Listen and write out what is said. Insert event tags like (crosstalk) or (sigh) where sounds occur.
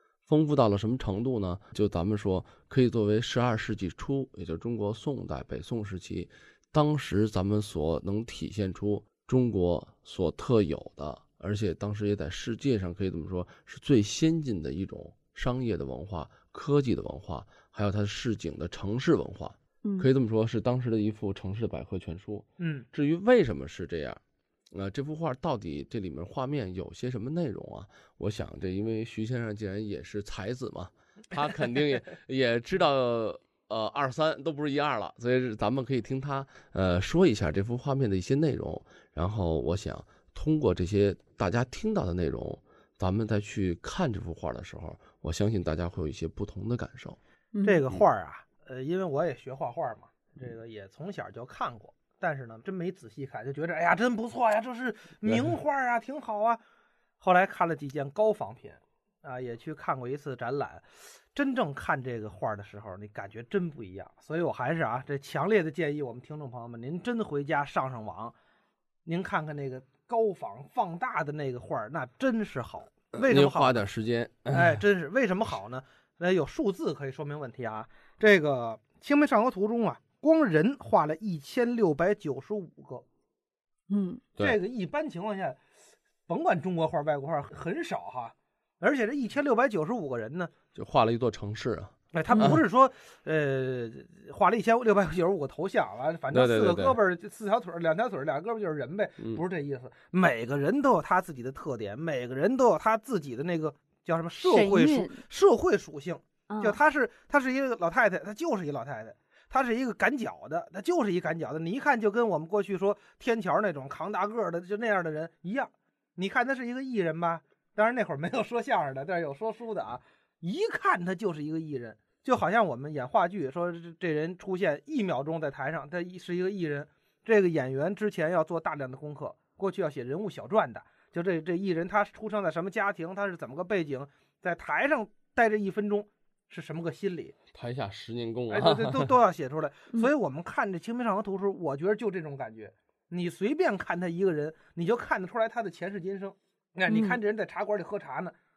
丰富到了什么程度呢？就咱们说，可以作为十二世纪初，也就是中国宋代、北宋时期，当时咱们所能体现出中国所特有的，而且当时也在世界上可以这么说，是最先进的一种商业的文化、科技的文化，还有它市井的城市文化，嗯可以这么说，是当时的一副城市百科全书。嗯至于为什么是这样，呃，这幅画到底这里面画面有些什么内容啊？我想这因为徐先生既然也是才子嘛，他肯定 (laughs) 也也知道，呃，二三都不是一二了，所以是咱们可以听他呃说一下这幅画面的一些内容，然后我想通过这些大家听到的内容。咱们再去看这幅画的时候，我相信大家会有一些不同的感受。这个个画儿啊，呃，因为我也学画画嘛，这个也从小就看过，但是呢，真没仔细看，就觉着哎呀，真不错呀，这是名画啊，挺好啊。后来看了几件高仿品，啊，也去看过一次展览。真正看这个画儿的时候，你感觉真不一样。所以我还是啊，这强烈的建议我们听众朋友们，您真回家上上网，您看看那个高仿放大的那个画儿，那真是好。为什您么好花呢？点时间？哎，真是为什么好呢？呃，有数字可以说明问题啊。这个《清明上河图》中啊，光人画了一千六百九十五个，嗯对这个一般情况下，甭管中国画、外国画，很少哈。而且这一千六百九十五个人呢，就画了一座城市啊，哎，他不是说，呃，画了一千六百九十五个头像完了，反正对四对个对胳膊儿、四条腿儿、两条腿儿、俩胳膊就是人呗，嗯不是这意思。每个人都有他自己的特点，每个人都有他自己的那个叫什么社神会韵属社会属性。啊。就她是她是一个老太太，她就是一老太太；她是一个赶脚的，她就是一赶脚的。你一看就跟我们过去说天桥那种扛大个儿的就那样的人一样。你看她是一个艺人吧，当然那会儿没有说相声的，但是有说书的啊。一看她就是一个艺人，就好像我们演话剧说这这人出现一秒钟在台上，他一是一个艺人。这个演员之前要做大量的功课，过去要写人物小传的。就这这艺人他出生在什么家庭，他是怎么个背景，在台上待这一分钟是什么个心理，台下十年功啊。哎，对对，都都要写出来嗯所以我们看这《清明上河图》时，候，我觉得就这种感觉。你随便看他一个人，你就看得出来他的前世今生。那你看这人在茶馆里喝茶呢，